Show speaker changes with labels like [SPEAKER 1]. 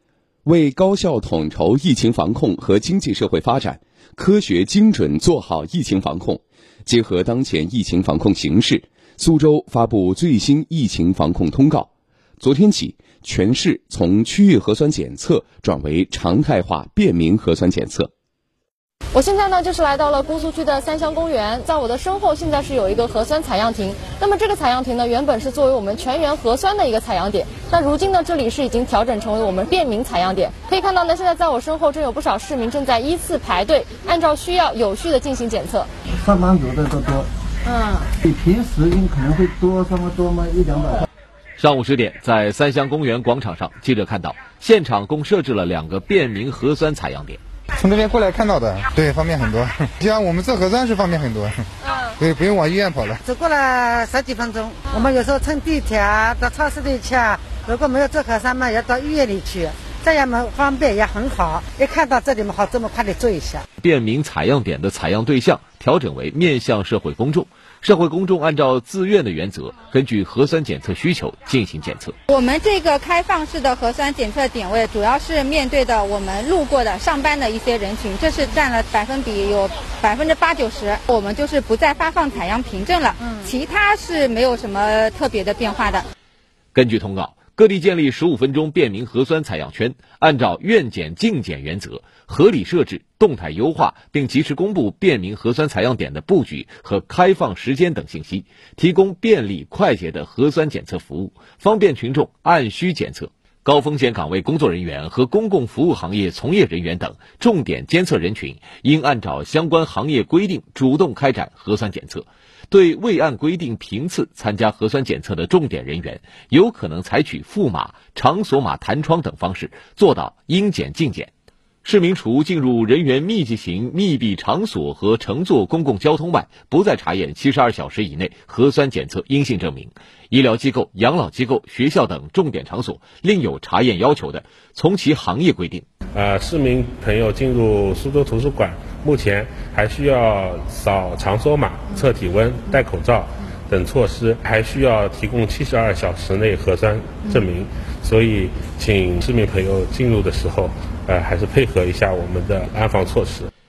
[SPEAKER 1] 为高效统筹疫情防控和经济社会发展，科学精准做好疫情防控，结合当前疫情防控形势，苏州发布最新疫情防控通告。昨天起，全市从区域核酸检测转为常态化便民核酸检测。
[SPEAKER 2] 我现在呢，就是来到了姑苏区的三湘公园，在我的身后，现在是有一个核酸采样亭。那么这个采样亭呢，原本是作为我们全员核酸的一个采样点，但如今呢，这里是已经调整成为我们便民采样点。可以看到呢，现在在我身后，正有不少市民正在依次排队，按照需要有序的进行检测。
[SPEAKER 3] 上班族的都多，嗯，比平时应可能会多这么多吗？一两百。
[SPEAKER 4] 上午十点，在三湘公园广场上，记者看到现场共设置了两个便民核酸采样点。
[SPEAKER 5] 从这边过来看到的，对，方便很多。就像我们做核酸是方便很多，嗯，对，不用往医院跑了。
[SPEAKER 6] 走过来十几分钟，我们有时候乘地铁啊到超市里去啊，如果没有做核酸嘛，要到医院里去，这样嘛方便也很好。一看到这里嘛，好这么快的做一下。
[SPEAKER 4] 便民采样点的采样对象调整为面向社会公众。社会公众按照自愿的原则，根据核酸检测需求进行检测。
[SPEAKER 7] 我们这个开放式的核酸检测点位，主要是面对的我们路过的上班的一些人群，这是占了百分比有百分之八九十。我们就是不再发放采样凭证了，其他是没有什么特别的变化的。
[SPEAKER 4] 根据通告。各地建立十五分钟便民核酸采样圈，按照院检尽检原则，合理设置、动态优化，并及时公布便民核酸采样点的布局和开放时间等信息，提供便利快捷的核酸检测服务，方便群众按需检测。高风险岗位工作人员和公共服务行业从业人员等重点监测人群，应按照相关行业规定主动开展核酸检测。对未按规定频次参加核酸检测的重点人员，有可能采取赋码、场所码弹窗等方式，做到应检尽检。市民除进入人员密集型密闭场所和乘坐公共交通外，不再查验七十二小时以内核酸检测阴性证明。医疗机构、养老机构、学校等重点场所另有查验要求的，从其行业规定。
[SPEAKER 8] 呃，市民朋友进入苏州图书馆，目前还需要扫场所码、测体温、戴口罩等措施，还需要提供七十二小时内核酸证明。所以，请市民朋友进入的时候。呃，还是配合一下我们的安防措施。